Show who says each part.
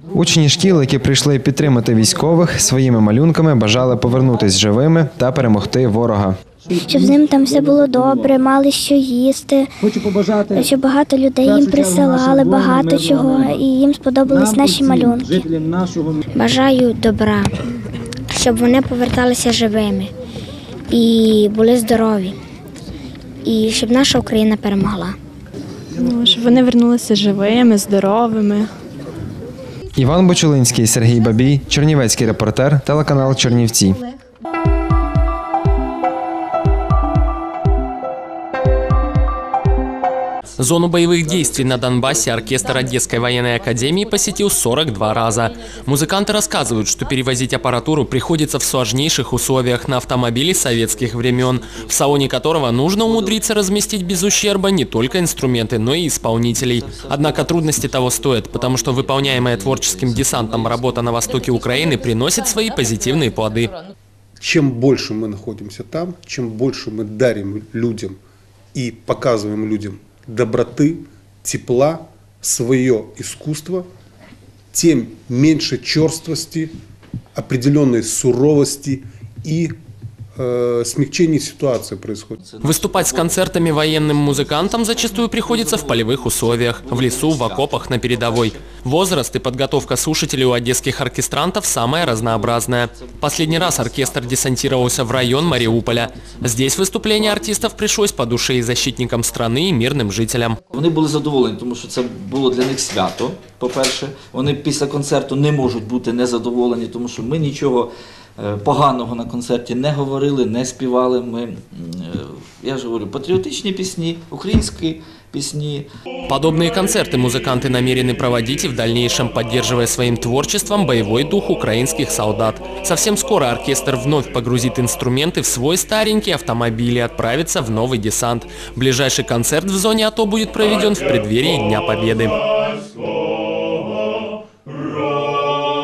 Speaker 1: Учні шкіл, які прийшли підтримати військових, своїми малюнками бажали повернутись живими та перемогти ворога.
Speaker 2: щоб з ним там все було добре, мали що їсти.
Speaker 3: Хочу побажати
Speaker 2: Щоб багато людей їм присилали, багато чого, і їм сподобались наші малюнки. Бажаю добра, щоб вони поверталися живими і були здорові, і щоб наша Україна перемогла.
Speaker 4: Ну, щоб вони вернулися живими, здоровими.
Speaker 1: Іван Бочулинський, Сергій Бабій, Чернівецький репортер, телеканал Чернівці.
Speaker 5: Зону боевых действий на Донбассе оркестр Одесской военной академии посетил 42 раза. Музыканты рассказывают, что перевозить аппаратуру приходится в сложнейших условиях на автомобиле советских времен, в салоне которого нужно умудриться разместить без ущерба не только инструменты, но и исполнителей. Однако трудности того стоят, потому что выполняемая творческим десантом работа на востоке Украины приносит свои позитивные плоды.
Speaker 6: Чем больше мы находимся там, чем больше мы дарим людям и показываем людям доброты, тепла, свое искусство, тем меньше черствости, определенной суровости и Э, смягчении ситуации происходит.
Speaker 5: Выступать с концертами военным музыкантам зачастую приходится в полевых условиях, в лесу, в окопах, на передовой. Возраст и подготовка слушателей у одесских оркестрантов самая разнообразная. Последний раз оркестр десантировался в район Мариуполя. Здесь выступление артистов пришлось по душе и защитникам страны, и мирным жителям.
Speaker 7: Они были задоволены, потому что это было для них свято, по-перше. они после концерта не можуть бути незадоволені, потому что мы ничего. Е, поганого на концерті не говорили, не співали. Ми е, я ж говорю, патриотичные песни, украинские песни.
Speaker 5: Подобные концерты музыканты намерены проводить и в дальнейшем, поддерживая своим творчеством боевой дух украинских солдат. Совсем скоро оркестр вновь погрузит инструменты в свой старенький автомобиль и отправится в новый десант. Ближайший концерт в зоне АТО будет проведен в преддверии Дня Победы.